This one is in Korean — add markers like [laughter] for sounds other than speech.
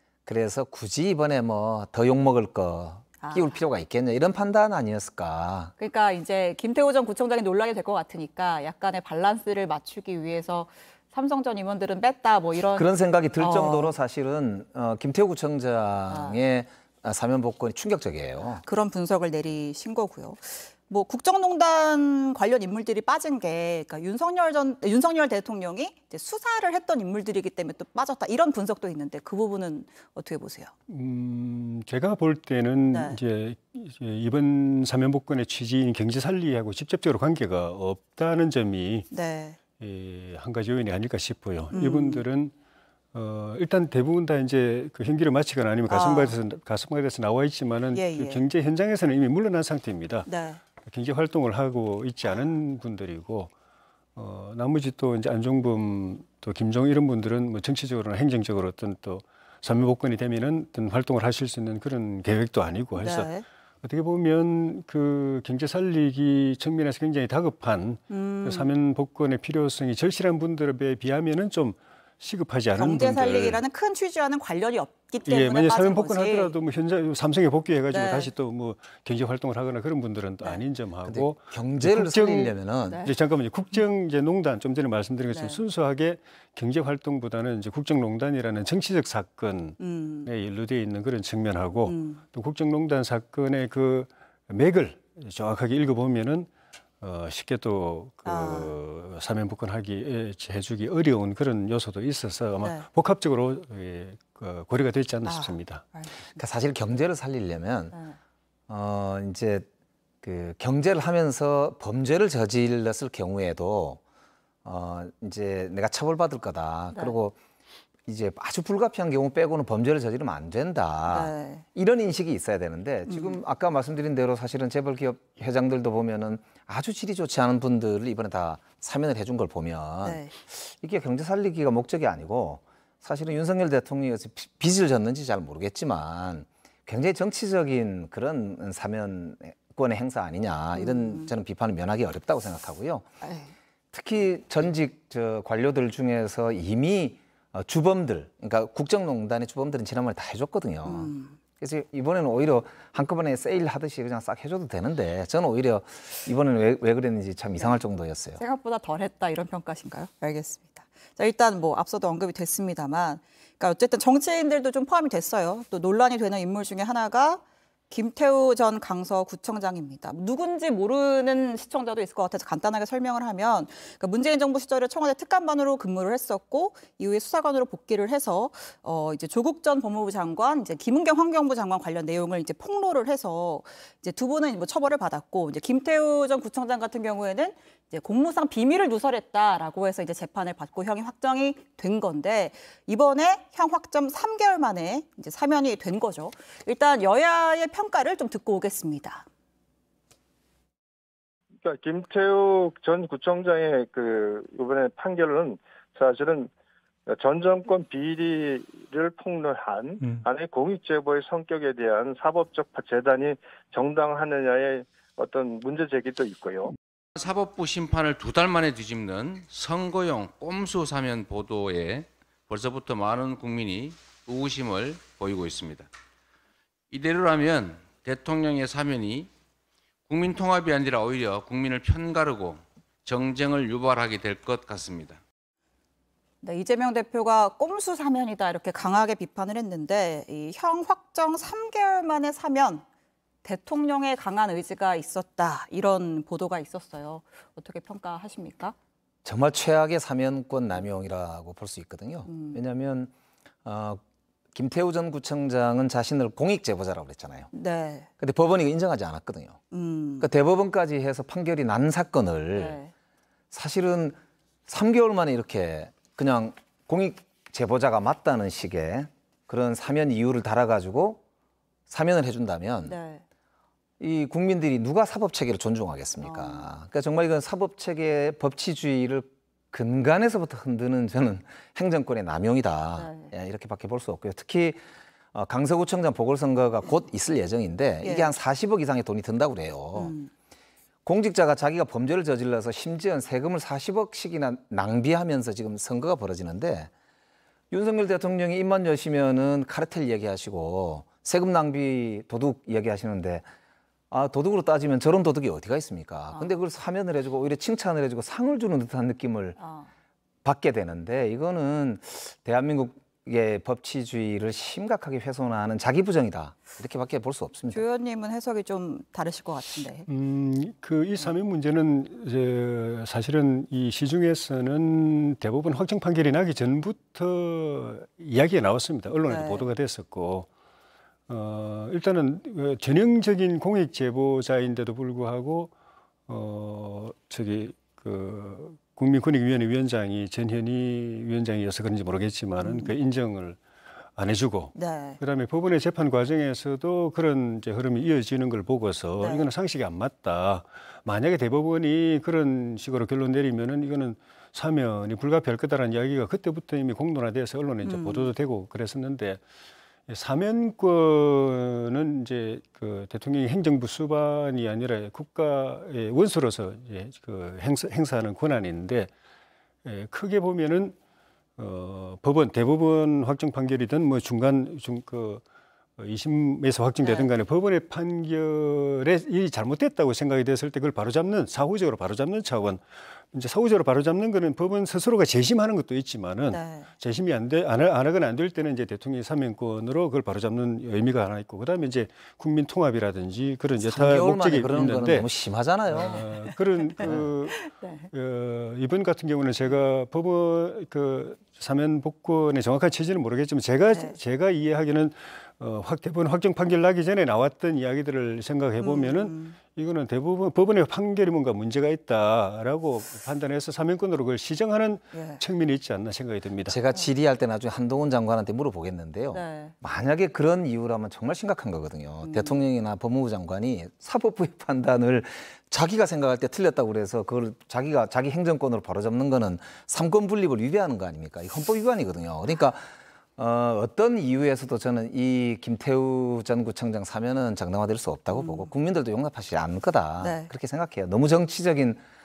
그래서 굳이 이번에 뭐 더 욕 먹을 거 아. 끼울 필요가 있겠냐 이런 판단 아니었을까. 그러니까 이제 김태호 전 구청장이 논란이 될 것 같으니까 약간의 밸런스를 맞추기 위해서 삼성 전 임원들은 뺐다 뭐 이런 그런 생각이 들 어. 정도로 사실은 어, 김태우 구청장의 아, 사면 복권이 충격적이에요. 그런 분석을 내리신 거고요. 뭐 국정농단 관련 인물들이 빠진 게 그러니까 윤석열 전 윤석열 대통령이 이제 수사를 했던 인물들이기 때문에 또 빠졌다 이런 분석도 있는데 그 부분은 어떻게 보세요? 음, 제가 볼 때는 네. 이제, 이제 이번 사면 복권의 취지인 경제 살리하고 직접적으로 관계가 없다는 점이 네. 예, 한 가지 요인이 아닐까 싶어요. 음. 이분들은 어, 일단 대부분 다 이제 그 형기를 마치거나 아니면 아. 가슴과에서 가슴과에서 나와 있지만은 예, 그 예. 경제 현장에서는 이미 물러난 상태입니다. 네. 경제 활동을 하고 있지 않은 분들이고 어, 나머지 또 이제 안종범 또 김종 이런 분들은 뭐 정치적으로나 행정적으로 어떤 또 사면복권이 되면은 어떤 활동을 하실 수 있는 그런 계획도 아니고 해서 네. 어떻게 보면 그 경제 살리기 측면에서 굉장히 다급한 음, 그 사면 복권의 필요성이 절실한 분들에 비하면은 좀 시급하지 않은 경제 분들. 살리기라는 큰 취지와는 관련이 없기 때문에 예, 만약 사면 복권 거지. 하더라도 뭐 현재 삼성에 복귀해가지고 네. 다시 또 뭐 경제 활동을 하거나 그런 분들은 또 네. 아닌 점하고 경제를 국정- 살리려면은 네. 이제 잠깐만요. 국정 이제 농단 좀 전에 말씀드린 것처럼 네. 순수하게 경제 활동보다는 이제 국정농단이라는 정치적 사건에 음, 연루되어 있는 그런 측면하고 음, 또 국정농단 사건의 그 맥을 정확하게 읽어보면은 어, 쉽게 또그 아. 사면 복권하기 해주기 어려운 그런 요소도 있어서 아마 네. 복합적으로 예, 그 고려가 되지 않나 아. 싶습니다. 알겠습니다. 그러니까 사실 경제를 살리려면 네. 어 이제 그 경제를 하면서 범죄를 저질렀을 경우에도 어 이제 내가 처벌받을 거다. 네. 그리고 이제 아주 불가피한 경우 빼고는 범죄를 저지르면 안 된다. 네. 이런 인식이 있어야 되는데 지금 음. 아까 말씀드린 대로 사실은 재벌 기업 회장들도 보면은 아주 질이 좋지 않은 분들을 이번에 다 사면을 해준 걸 보면 네. 이게 경제 살리기가 목적이 아니고 사실은 윤석열 대통령이 비- 빚을 졌는지 잘 모르겠지만 굉장히 정치적인 그런 사면권의 행사 아니냐 이런 음. 저는 비판을 면하기 어렵다고 생각하고요. 에이, 특히 전직 저 관료들 중에서 이미 어, 주범들, 그러니까 국정농단의 주범들은 지난번에 다 해줬거든요. 음. 그래서 이번에는 오히려 한꺼번에 세일 하듯이 그냥 싹 해줘도 되는데 저는 오히려 이번에는 왜, 왜 그랬는지 참 이상할 정도였어요. 생각보다 덜했다 이런 평가신가요? 알겠습니다. 자 일단 뭐 앞서도 언급이 됐습니다만, 그러니까 어쨌든 정치인들도 좀 포함이 됐어요. 또 논란이 되는 인물 중에 하나가 김태우 전 강서구청장입니다. 누군지 모르는 시청자도 있을 것 같아서 간단하게 설명을 하면 그러니까 문재인 정부 시절에 청와대 특감반으로 근무를 했었고 이후에 수사관으로 복귀를 해서 어 이제 조국 전 법무부 장관, 이제 김은경 환경부 장관 관련 내용을 이제 폭로를 해서 이제 두 분은 뭐 처벌을 받았고 이제 김태우 전 구청장 같은 경우에는 이제 공무상 비밀을 누설했다라고 해서 이제 재판을 받고 형이 확정이 된 건데 이번에 형 확정 3개월 만에 이제 사면이 된 거죠. 일단 여야의 평가를 좀 듣고 오겠습니다. 그러니까 김태우 전 구청장의 그 이번에 판결은 사실은 전 정권 비리를 폭로한 음. 안에 공익 제보의 성격에 대한 사법적 재단이 정당하느냐의 어떤 문제 제기도 있고요. 사법부 심판을 두 달 만에 뒤집는 선거용 꼼수 사면 보도에 벌써부터 많은 국민이 의구심을 보이고 있습니다. 이대로라면 대통령의 사면이 국민 통합이 아니라 오히려 국민을 편가르고 정쟁을 유발하게 될 것 같습니다. 네, 이재명 대표가 꼼수 사면이다 이렇게 강하게 비판을 했는데 이 형 확정 3개월 만에 사면 대통령의 강한 의지가 있었다 이런 보도가 있었어요. 어떻게 평가하십니까? 정말 최악의 사면권 남용이라고 볼 수 있거든요. 음. 왜냐하면 어, 김태우 전 구청장은 자신을 공익 제보자라고 그랬잖아요. 네, 근데 법원이 인정하지 않았거든요. 음, 그러니까 대법원까지 해서 판결이 난 사건을 네, 사실은 3개월 만에 이렇게 그냥 공익 제보자가 맞다는 식의 그런 사면 이유를 달아가지고 사면을 해준다면 네, 이 국민들이 누가 사법 체계를 존중하겠습니까? 어. 그러니까 정말 이건 사법 체계의 법치주의를 근간에서부터 흔드는 저는 행정권의 남용이다 네. 예, 이렇게밖에 볼 수 없고요. 특히 어, 강서구청장 보궐선거가 곧 있을 예정인데 예. 이게 한 40억 이상의 돈이 든다고 그래요. 음. 공직자가 자기가 범죄를 저질러서 심지어 세금을 40억씩이나 낭비하면서 지금 선거가 벌어지는데 윤석열 대통령이 입만 여시면은 카르텔 얘기하시고 세금 낭비 도둑 얘기하시는데 아 도둑으로 따지면 저런 도둑이 어디가 있습니까? 근데 그걸 사면을 해주고 오히려 칭찬을 해주고 상을 주는 듯한 느낌을 어. 받게 되는데 이거는 대한민국의 법치주의를 심각하게 훼손하는 자기 부정이다 이렇게밖에 볼 수 없습니다. 조 의원님은 해석이 좀 다르실 것 같은데. 음, 그이 사면 문제는 이제 사실은 이 시중에서는 대부분 확정 판결이 나기 전부터 이야기가 나왔습니다. 언론에도 네. 보도가 됐었고, 어, 일단은 어, 전형적인 공익 제보자인데도 불구하고, 어, 저기 그 국민권익위원회 위원장이 전현희 위원장이어서 그런지 모르겠지만은 그 인정을 안 해주고 네. 그다음에 법원의 재판 과정에서도 그런 이제 흐름이 이어지는 걸 보고서 네. 이거는 상식이 안 맞다. 만약에 대법원이 그런 식으로 결론 내리면은 이거는 사면이 불가피할 거다라는 이야기가 그때부터 이미 공론화돼서 언론에 이제 음. 보도도 되고 그랬었는데 사면권은 이제 그 대통령이 행정부 수반이 아니라 국가의 원수로서 이제 그 행사, 행사하는 권한인데 예, 크게 보면은 어, 법원 대법원 확정 판결이든 뭐 중간 중그 이심에서 확정되든 네. 간에 법원의 판결에 이 잘못됐다고 생각이 됐을 때 그걸 바로잡는 사후적으로 바로잡는 차원 이제 사후적으로 바로잡는 거는 법원 스스로가 재심하는 것도 있지만은 네. 재심이 안 돼, 안, 하거나 안 될 때는 이제 대통령이 사면권으로 그걸 바로잡는 의미가 하나 있고 그다음에 이제 국민 통합이라든지 그런 여타 3개월 만에 목적이 있는데 너무 심하잖아요. 어, 그런 [laughs] 그 네. 어, 이번 같은 경우는 제가 법원 그 사면 복권의 정확한 취지는 모르겠지만 제가 네. 제가 이해하기는 어, 확 대법원 확정 판결 나기 전에 나왔던 이야기들을 생각해 보면은 음. 이거는 대부분 법원의 판결이 뭔가 문제가 있다라고 판단해서 사면권으로 그걸 시정하는 예. 측면이 있지 않나 생각이 듭니다. 제가 질의할 때 나중에 한동훈 장관한테 물어보겠는데요. 네. 만약에 그런 이유라면 정말 심각한 거거든요. 대통령이나 법무부 장관이 사법부의 [laughs] 판단을 자기가 생각할 때 틀렸다고 그래서 그걸 자기가 자기 행정권으로 바로잡는 거는 삼권 분립을 위배하는 거 아닙니까? 이 헌법 위반이거든요. 그러니까 어, 어떤 이유에서도 저는 이 김태우 전 구청장 사면은 정당화될 수 없다고 보고 국민들도 용납하지 않을 거다 네. 그렇게 생각해요. 너무 정치적인